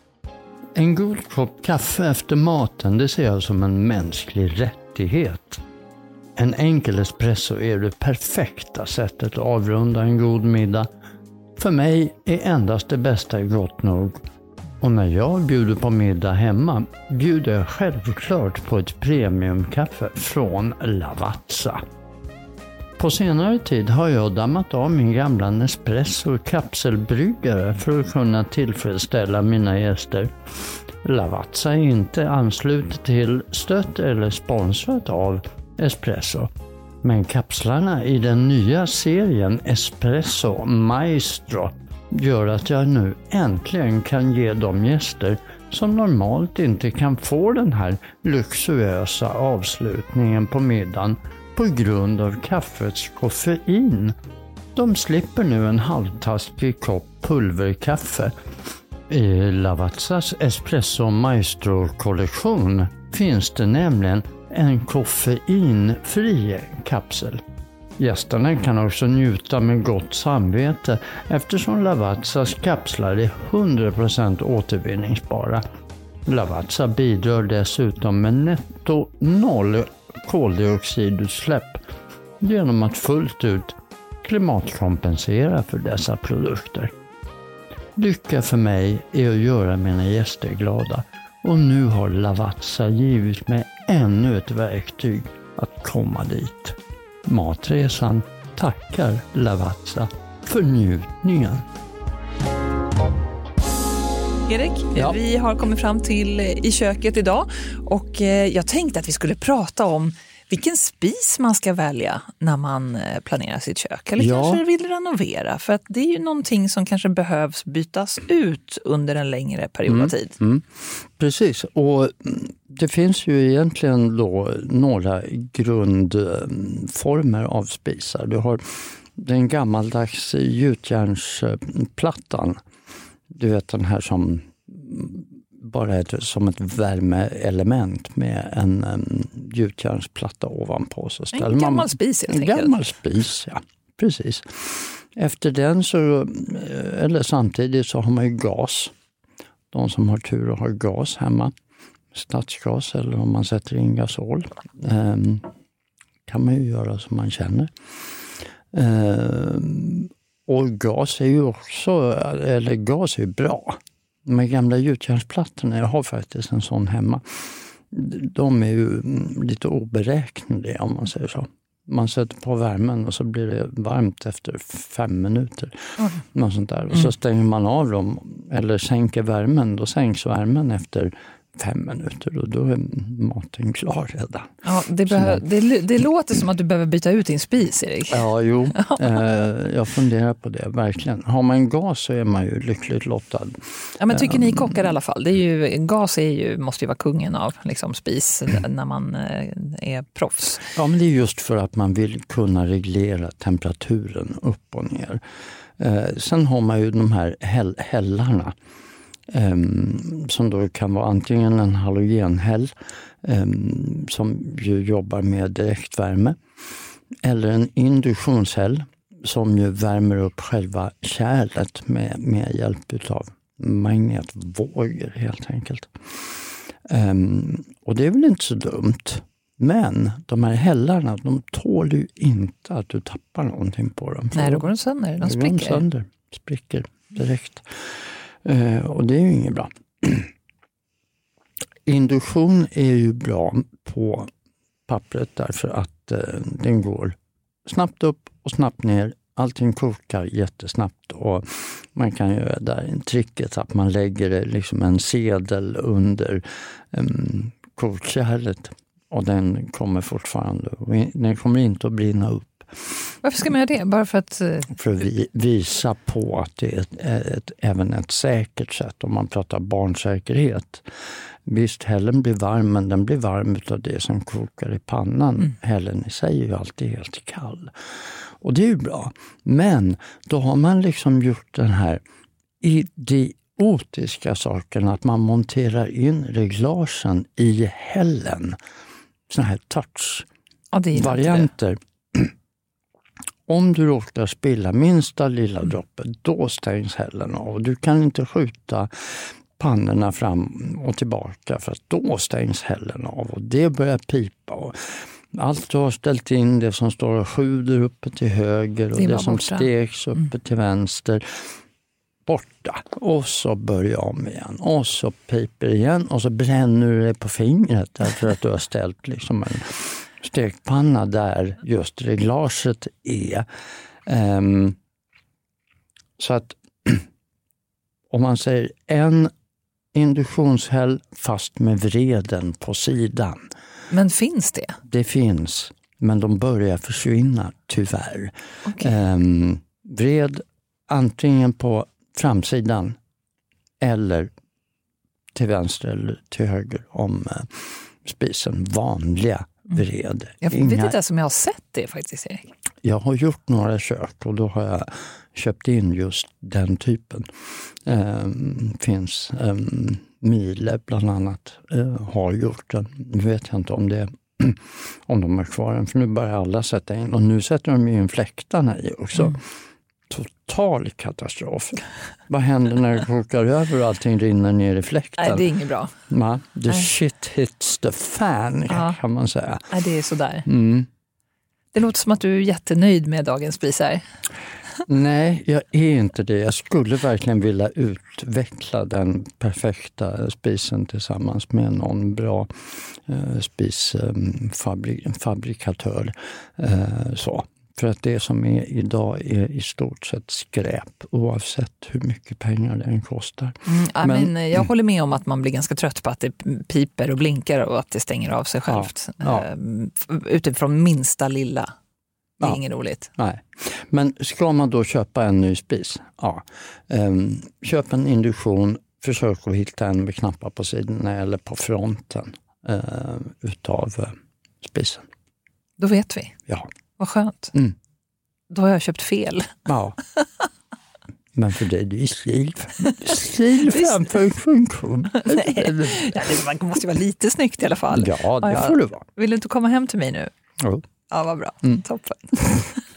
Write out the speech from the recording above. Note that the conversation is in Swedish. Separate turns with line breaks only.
En god kopp kaffe efter maten det ser jag som en mänsklig rättighet. En enkel espresso är det perfekta sättet att avrunda en god middag. För mig är endast det bästa gott nog. Och när jag bjuder på middag hemma bjuder jag självklart på ett premiumkaffe från Lavazza. På senare tid har jag dammat av min gamla Nespresso kapselbryggare för att kunna tillfredsställa mina gäster. Lavazza är inte anslutet till, stött eller sponsrat av Espresso. Men kapslarna i den nya serien Espresso Maestro gör att jag nu äntligen kan ge de gäster som normalt inte kan få den här luxuösa avslutningen på middagen på grund av kaffets koffein. De slipper nu en halvtaskig kopp pulverkaffe. I Lavazzas Espresso Maestro-kollektion finns det nämligen en koffeinfri kapsel. Gästerna kan också njuta med gott samvete eftersom Lavazzas kapslar är 100% återvinningsbara. Lavazza bidrar dessutom med netto noll koldioxidutsläpp genom att fullt ut klimatkompensera för dessa produkter. Lycka för mig är att göra mina gäster glada och nu har Lavazza givit mig ännu ett verktyg att komma dit. Matresan tackar Lavazza för njutningen.
Erik,
Ja.
vi har kommit fram till eh, i köket idag och eh, jag tänkte att vi skulle prata om vilken spis man ska välja när man eh, planerar sitt kök eller
Ja.
kanske vill renovera. För att det är ju någonting som kanske behövs bytas ut under en längre period av tid.
Mm. Precis, och mm, det finns ju egentligen då några grundformer av spisar. Du har den gammaldags gjutjärnsplattan. Du vet den här som bara är som ett värmeelement med en um, gjutjärnsplatta ovanpå. Så ställer
En
man-
gammal spis helt
En
enkelt.
gammal spis, ja. Precis. Efter den så, eh, eller samtidigt så har man ju gas. De som har tur att ha gas hemma, stadsgas eller om man sätter in gasol, ehm, kan man ju göra som man känner. Ehm, och gas är ju också, eller gas är ju bra. De gamla gjutjärnsplattorna, jag har faktiskt en sån hemma. De är ju mm, lite oberäkneliga om man säger så. Man sätter på värmen och så blir det varmt efter fem minuter. Något sånt där. Och så stänger man av dem eller sänker värmen. Då sänks värmen efter fem minuter och då är maten klar redan.
Ja, det, behö- det, det låter som att du behöver byta ut din spis, Erik.
Ja, jo. Eh, jag funderar på det, verkligen. Har man gas så är man ju lyckligt lottad.
Ja, men tycker ni kockar i alla fall? Det är ju, gas är ju, måste ju vara kungen av liksom, spis när man eh, är proffs.
Ja, men det är just för att man vill kunna reglera temperaturen upp och ner. Eh, sen har man ju de här häll- hällarna. Um, som då kan vara antingen en halogenhäll um, som ju jobbar med direktvärme eller en induktionshäll som ju värmer upp själva kärlet med, med hjälp utav magnetvågor helt enkelt. Um, och det är väl inte så dumt. Men de här hällarna, de tål ju inte att du tappar någonting på dem.
Nej, då går de sönder. De spricker. De
sönder, spricker direkt. Eh, och det är ju inget bra. Induktion är ju bra på pappret därför att eh, den går snabbt upp och snabbt ner allting kokar jättesnabbt och man kan göra där tricket att man lägger eh, liksom en sedel under um, kokkärlet och den kommer fortfarande, den kommer inte att brinna upp.
Varför ska man göra det? Bara för att... Eh,
för att vi, visa på att det är ett, ett, även ett säkert sätt om man pratar barnsäkerhet. Visst, hällen blir varm, men den blir varm av det som kokar i pannan. Mm. Hällen i sig är ju alltid helt kall. Och det är ju bra. Men då har man liksom gjort den här idiotiska saken att man monterar in reglagen i hällen. Såna här touch-varianter. Ja, Om du råkar spilla minsta lilla mm. droppe, då stängs hällen av. Du kan inte skjuta pannorna fram och tillbaka för att då stängs hällen av och det börjar pipa. Allt du har ställt in, det som står och sjuder uppe till höger och det, det som borta. steks uppe mm. till vänster, borta. Och så börjar om igen och så piper igen och så bränner du dig på fingret därför att du har ställt liksom en stekpanna där just reglaget är. Um, så att om man säger en induktionshäll fast med vreden på sidan
men finns det?
Det finns, men de börjar försvinna tyvärr. Okay. Ehm, vred antingen på framsidan eller till vänster eller till höger om eh, spisen. Vanliga. Vred.
Jag Inga... vet inte ens om jag har sett det faktiskt, Erik.
Jag har gjort några kök och då har jag köpt in just den typen. Um, finns um, Miele bland annat uh, har gjort den. Nu vet jag inte om det om de har kvar den, för nu börjar alla sätta in och nu sätter de in fläktarna i också. Mm. Total katastrof. Vad händer när det kokar över och allting rinner ner i fläkten?
Nej, det är inget bra.
Ma, the Nej. shit hits the fan, ja. kan man säga.
Nej, det är sådär. Mm. Det låter som att du är jättenöjd med dagens spisar.
Nej, jag är inte det. Jag skulle verkligen vilja utveckla den perfekta spisen tillsammans med någon bra eh, spisfabrikatör. Eh, så. För att det som är idag är i stort sett skräp oavsett hur mycket pengar det kostar.
Mm, men, men, jag håller med om att man blir ganska trött på att det piper och blinkar och att det stänger av sig självt. Ja, ja. Eh, utifrån minsta lilla. Det är ja. inget roligt.
Nej. Men ska man då köpa en ny spis? Ja. Um, köp en induktion, försök att hitta en med knappar på sidorna eller på fronten uh, utav uh, spisen.
Då vet vi.
Ja.
Vad skönt. Mm. Då har jag köpt fel.
Ja. Men för dig, det är stil, stil framför funktion.
Nej, ja, man måste ju vara lite snyggt i alla fall.
Ja, det får du vara.
Vill du inte komma hem till mig nu?
Jo.
Ja, vad bra. Mm. Toppen.